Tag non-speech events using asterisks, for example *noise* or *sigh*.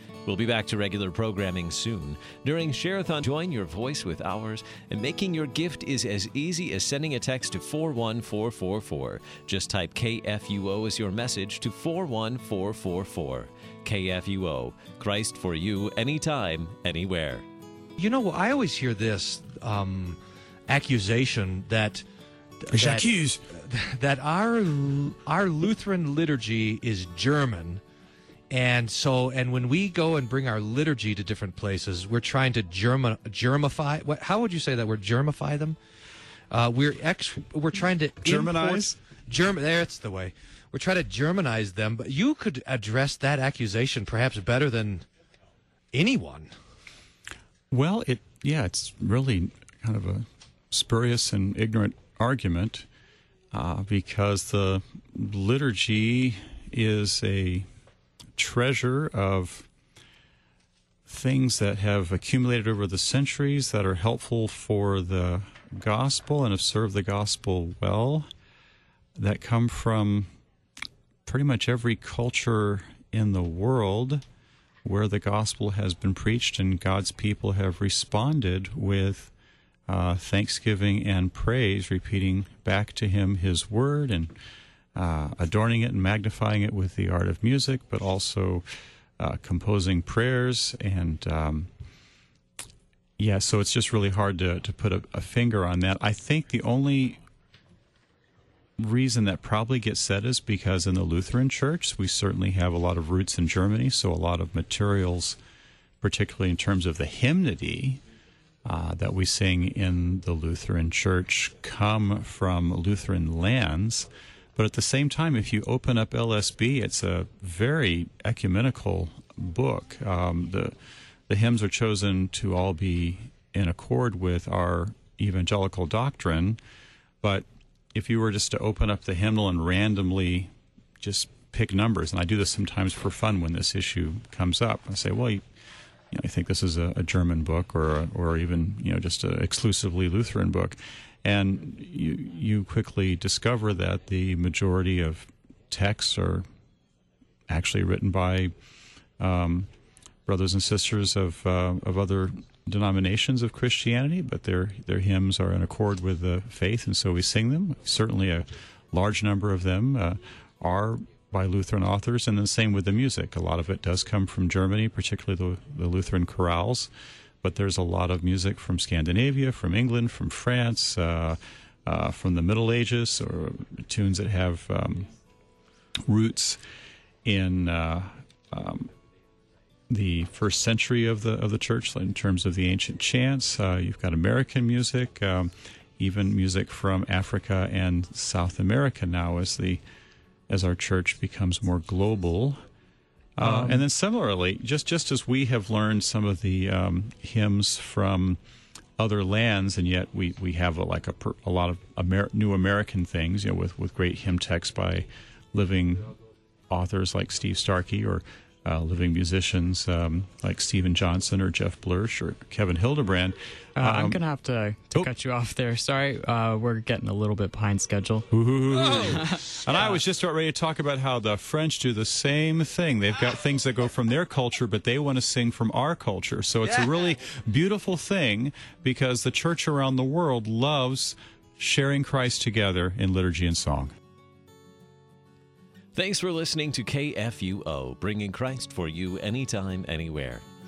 We'll be back to regular programming soon. During Shareathon, join your voice with ours, and making your gift is as easy as sending a text to 41444. Just type KFUO as your message to 41444. KFUO, Christ for you anytime, anywhere. You know, I always hear this um, accusation that J'accuse. that, that our our Lutheran liturgy is German, and so and when we go and bring our liturgy to different places, we're trying to German germify. What? How would you say that word? Germify them. Uh, we're ex. We're trying to Germanize? import- German. That's the way. We're trying to Germanize them. But you could address that accusation perhaps better than anyone. Well, it yeah, it's really kind of a spurious and ignorant argument uh, because the liturgy is a treasure of things that have accumulated over the centuries that are helpful for the gospel and have served the gospel well that come from pretty much every culture in the world where the gospel has been preached and God's people have responded with uh, thanksgiving and praise, repeating back to Him His word and uh, adorning it and magnifying it with the art of music, but also uh, composing prayers and. Um, yeah, so it's just really hard to, to put a, a finger on that. I think the only reason that probably gets said is because in the Lutheran Church, we certainly have a lot of roots in Germany, so a lot of materials, particularly in terms of the hymnody uh, that we sing in the Lutheran Church, come from Lutheran lands. But at the same time, if you open up LSB, it's a very ecumenical book. Um, the the hymns are chosen to all be in accord with our evangelical doctrine, but if you were just to open up the hymnal and randomly just pick numbers, and I do this sometimes for fun when this issue comes up, I say, well, you, you know, I think this is a, a German book or a, or even you know just an exclusively Lutheran book, and you you quickly discover that the majority of texts are actually written by um, brothers and sisters of uh, of other denominations of Christianity, but their their hymns are in accord with the faith, and so we sing them. Certainly, a large number of them uh, are by Lutheran authors, and the same with the music. A lot of it does come from Germany, particularly the, the Lutheran chorales, but there's a lot of music from Scandinavia, from England, from France, uh, uh, from the Middle Ages, or tunes that have um, roots in. Uh, um, the first century of the of the church in terms of the ancient chants. Uh, you've got American music, um, even music from Africa and South America now as the as our church becomes more global. Uh, and then similarly, just just as we have learned some of the um, hymns from other lands, and yet we, we have a, like a, per, a lot of Amer- new American things, you know, with, with great hymn texts by living authors like Steve Starke or uh, living musicians um, like Stephen Johnson or Jeff Blersch or Kevin Hildebrand. Uh, I'm Um, gonna have to, to oh. cut you off there. Sorry, uh, we're getting a little bit behind schedule. And I was just about ready to talk about how the French do the same thing. They've got *gasps* things that go from their culture, but they want to sing from our culture. So it's a really beautiful thing because the church around the world loves sharing Christ together in liturgy and song. Thanks for listening to KFUO, bringing Christ for you anytime, anywhere.